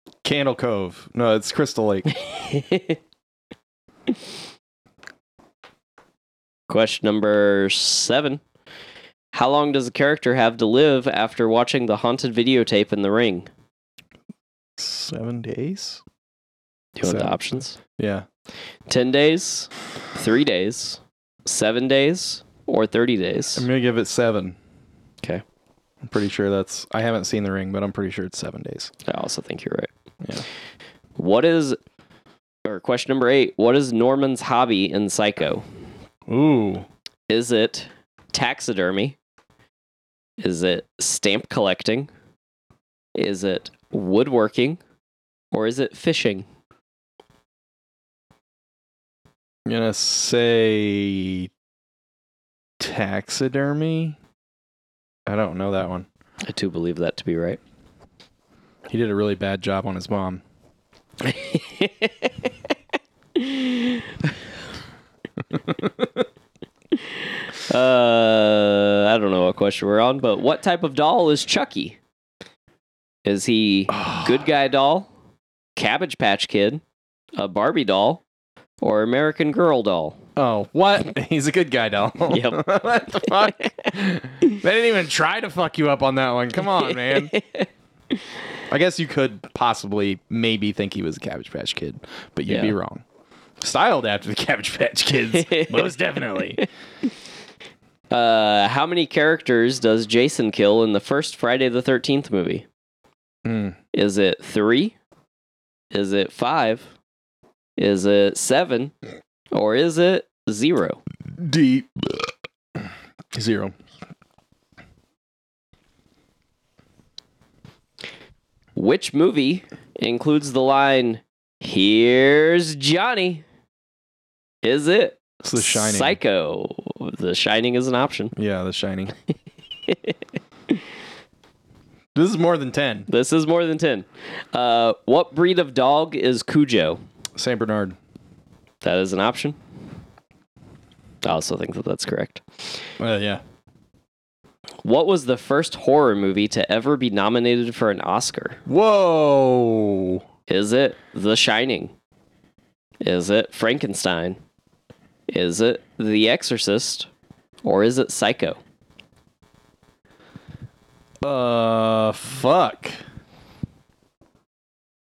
Candle Cove. No, it's Crystal Lake. Question number seven. How long does a character have to live after watching the haunted videotape in the ring? Seven days. Do you want the Seven. options? Yeah. 10 days, 3 days, 7 days, or 30 I'm days? gonna give it seven. 'Kay. I'm pretty sure that's. I haven't seen the ring, but I'm pretty sure it's seven days. I also think you're right. Yeah. What is, or question number eight, what is Norman's hobby in Psycho? Ooh. Is it taxidermy? Is it stamp collecting? Is it woodworking? Or is it fishing? I'm gonna say taxidermy. I don't know that one. I do believe that to be right. He did a really bad job on his mom. Uh, I don't know what question we're on, but what type of doll is Chucky? Is he good guy doll, Cabbage Patch Kid, a Barbie doll, or American Girl doll? Oh, what? He's a good guy, doll. Yep. what the fuck? they didn't even try to fuck you up on that one. Come on, man. I guess you could possibly maybe think he was a Cabbage Patch Kid, but you'd Yeah. be wrong. Styled after the Cabbage Patch Kids, most definitely. Uh, how many characters does Jason kill in the first Friday the 13th movie? Hmm. Is it three? Is it five? Is it seven? Or is it zero? Deep zero. Which movie includes the line, Here's Johnny? Is it It's The Shining. Psycho? The Shining is an option. yeah, The Shining. this is more than ten. This is more than 10. Uh, what breed of dog is Cujo? Saint Bernard. That is an option. I also think that that's correct. Uh, yeah. What was the first horror movie to ever be nominated for an Oscar? Whoa. Is it The Shining? Is it Frankenstein? Is it The Exorcist? Or is it Psycho? Uh, fuck.